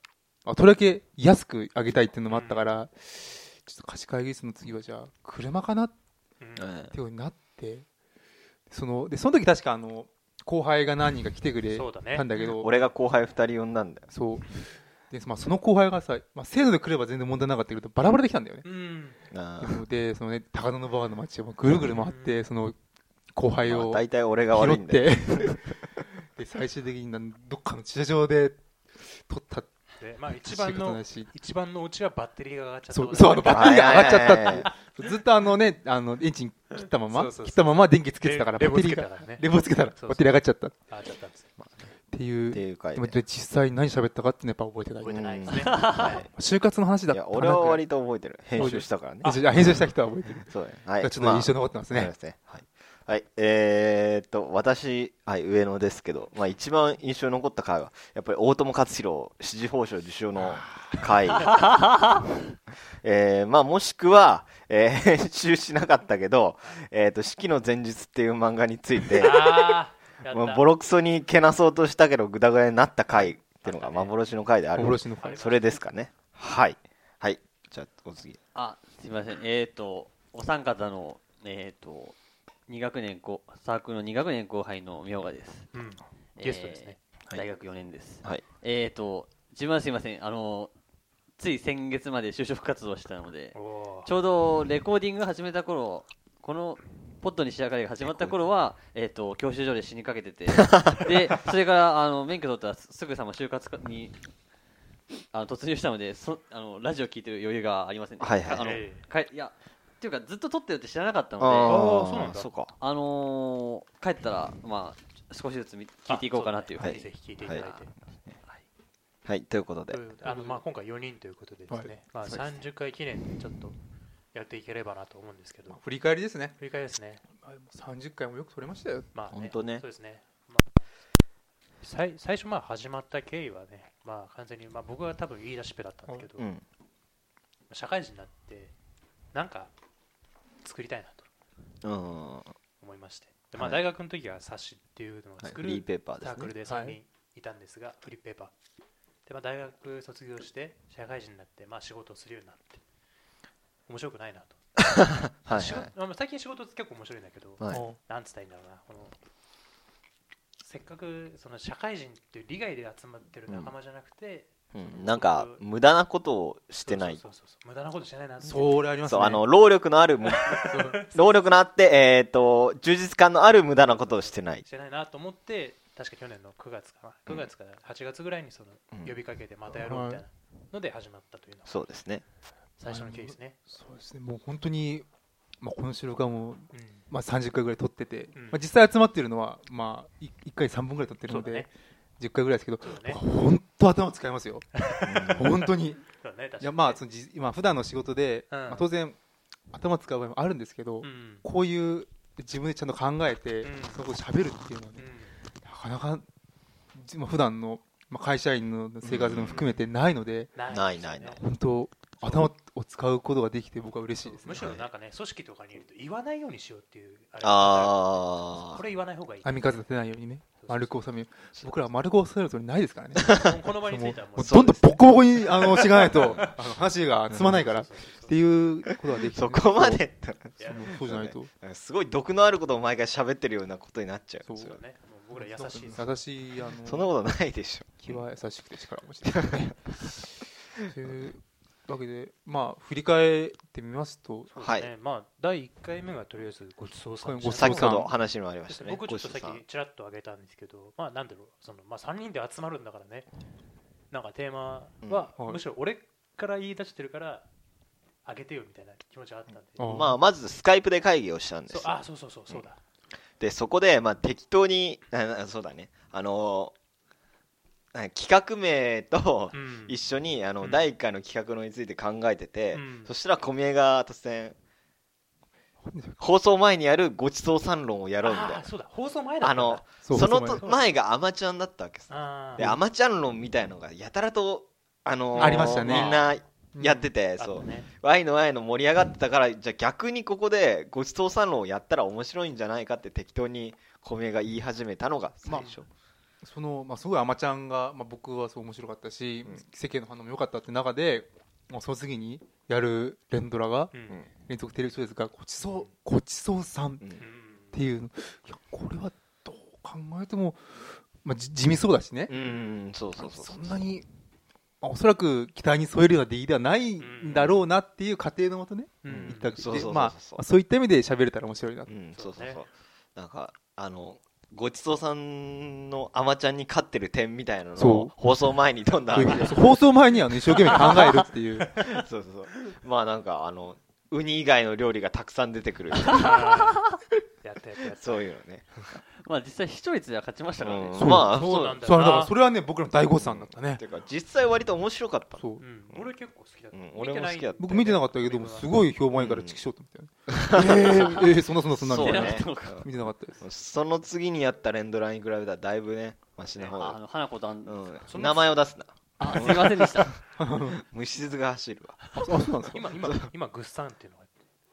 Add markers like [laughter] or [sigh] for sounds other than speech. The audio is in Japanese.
あ、とりわけ安く上げたいっていうのもあったから、ちょっと貸し会議室の次はじゃあ車かなっううんんてようになってそのでその時確かあの後輩が何人か来てくれそうだねたんだけど俺が後輩2人呼んだんだよ [laughs] そうで、まあ、その後輩がさ、まあ、制度で来れば全然問題なかったけどバラバラできたんだよね、うんあでもでそのね高田のバーの街をぐるぐる回って、その後輩ーをまあ大体俺が拾悪っいんだよてで最終的になんどっかの駐車場で取ったってでまあ、一仕番方のだし一番のうちはバッテリーが上がっちゃったそこうとそうだあのバッテねリーが上 [laughs] がっちゃはいはいはいったってずっとあのねあのエンジン切ったままそうそうそう切ったまま電気つけてたからバレッテリーがレモつけたからねレモつけたらそうそうバッテリー上がっちゃったっ上がっちゃったんですよてっていういう回で [laughs] でもで実際何喋ったかっていうのはやっぱ覚えて [laughs] ない覚えてないですね、はい就活の話だっいたやかな俺は割と覚えてる編集したからねあじゃあ編集した人は覚えてるそうだねはいちょっと印象残ってますまあねそうですねはいはいえーっと私、はい、上野ですけど、まあ、一番印象に残った回はやっぱり大友克洋支持報奨受賞の回 [laughs] えーまあ、もしくは、えー編集しなかったけど「えー、と四季の前日」っていう漫画についてあーやったまあボロクソにけなそうとしたけどグダグダになった回っていうのあがったね幻の回である幻のあれ回それですかねはいはいじゃあお次あすみませんえっ、とお三方のえっ、と2学年後サークルの2学年後輩のみょうがですうんゲストですね、えはーい大学4年です、はいえっ、と自分はすみませんあのつい先月まで就職活動をしてたのでおーちょうどレコーディング始めた頃このポッドに仕上がりが始まった頃は、えっと教習所で死にかけててでそれからあの免許取ったらすぐさま就活にあの突入したのでそあのラジオ聞いてる余裕がありませんでしたはいはいあのえかいやっていうかずっと撮ってるって知らなかったあのであーそうなんだそうかのー帰ったら、まあ、少しずつみえ聞いていこうかなっていうあふうそねに、はいぜひ聞いていただいて、はいはいということとでいうあのまあ、今回4人ということでですね、まあ、そうですね30回記念でちょっとやっていければなと思うんですけど振り返りですね振り返りですね30回もよく取れましたよまあね本当ねそうですね、まあ、最最初まあ始まった経緯はね、まあ、完全に、まあ、僕は多分言い出しっぺだったんですけど、うん社会人になってなんか作りたいなとうん思いましてでまあ、は大い学の時は冊子っていうのをはい作フる、リーペーパーでサーすクルねでは3い人いたんですが、フリーペーパーで、まあ、大学卒業して社会人になって、まあ、仕事をするようになって面白くないなと、はい仕は事いまあ最近仕事結構面白いんだけど、はいうんなんつったらいいんだろうなこのせっかくその社会人っていう利害で集まってる仲間じゃなくて、うんなんか無駄なことをしてないそうそうそうそう無駄なことしてないなってそう俺ありますそうねあの労力のある [laughs] 無労力のあってえっと充実感のある無駄なことをしてないしてないなと思って確か去年の9月かな9月から8月ぐらいにそのうん呼びかけてまたやろうみたいなので始まったというのがそうですね最初の経緯ですね。そうですねもう本当にまあこの収録はもううんまあ30回ぐらい撮っててうんまあ実際集まってるのはまあ1回3本ぐらい撮ってるそのうだでね。 10回ぐらいですけどそうだね僕は本当頭使いますよ本当にそうだね。確かにいやまあそのじ今普段の仕事でうんまあ当然頭使う場合もあるんですけどうんこういう自分でちゃんと考えてうんそこを喋るっていうのはねなかなかじまあ普段のまあ会社員の生活でも含めてないのでないないないですよね本当頭を使うことができて僕は嬉しいですねむしろなんかね、組織とかにいると言わないようにしようっていうあれあこれ言わない方がいい。網数立てないようにねそうそう丸く収める僕らは丸く収めるとないですからねこの場につもいうてはももううどんどんボコボコにあのしていかない [laughs] とあの話がんつまないからっそうそうそうていうことができてそこまでいそやうそうじゃないとなんかすごい毒のあることを毎回喋ってるようなことになっちゃうそうそうだね。もう僕ら優しいです。優しいあそんなのことないでしょ気は優しくて力持ちですねというわけでまあ振り返ってみますとそうですねは。まあ、第1回目がとりあえずごちそうさまでごしちた。そうさま先ほど話にもありましたね僕ちょっとさご主さっんきちらっと挙げたんですけど、まあなんだろう、そのまあ3人で集まるんだからね、なんかテーマは、うんはいむしろ俺から言い出してるから、あげてよみたいな気持ちがあったんで、うんまあまずスカイプで会議をしたんでそうすあそうそうそう、そうだ、でそこでまあ適当にあなそうだねあのあ企画名とうん一緒にあの、うん第1回の企画のについて考えてて、うんそしたら小宮が突然放送前にやるごちそう三論をやろうみたいあなそうだ、放送前だったあんだのそそうのそうと前がアマちゃんだったわけさあでアマちゃん論みたいのがやたらとあのーありましたねみんなやっててて、あそうね、ワイのワイの盛り上がってたからじゃあ逆にここでごちそう三論をやったら面白いんじゃないかって適当に小宮が言い始めたのが最初、その、まあ、すごいあまちゃんが、まあ、僕はそう面白かったし、うん世間の反応も良かったって中で、まあ、その次にやる連ドラがうんうん連続テレビ小説がごちそうごちそうさんっうんていうのいやこれはどう考えても、まあ、じ地味そうだしね、うんそうそうそうそんなに、まあ、おそらく期待に添えるような出来ではないんだろうなっていう過程のもとね、うんうん言ったわけそうそうそうでそうまあまあそういった意味で喋れたら面白いなと、うんそそううだそうねそうなんかあのごちそうさんのアマちゃんに勝ってる点みたいなのそを放送前に飛んだこういう意味でそう放送前には、ね、一生懸命考えるっていう。 [laughs] そうそうそうまあなんかあのウニ以外の料理がたくさん出てく [laughs] るあーやったやったやった。そういうのねまあ、実際視聴率では勝ちましたからね、うんそうまあそうなんだよなそうだからそれはね僕らの大誤算だったねていうか実際割と面白かったそううん、俺結構好きだった。うん俺も好きだった僕見てなかったけどもすごい評判いいからうんチキショートみたいな、えー、えーそんなそんなそんなみたいそうな、ねそうか見てなかったですその次にやった連ドラに比べたらだいぶねマシな方あだ、の花子とあん、うそん、の名前を出すなあすいません [laughs] でした、虫唾が走るわあそうあ [laughs] そうなんですか今、今、今、グッサンっていうのが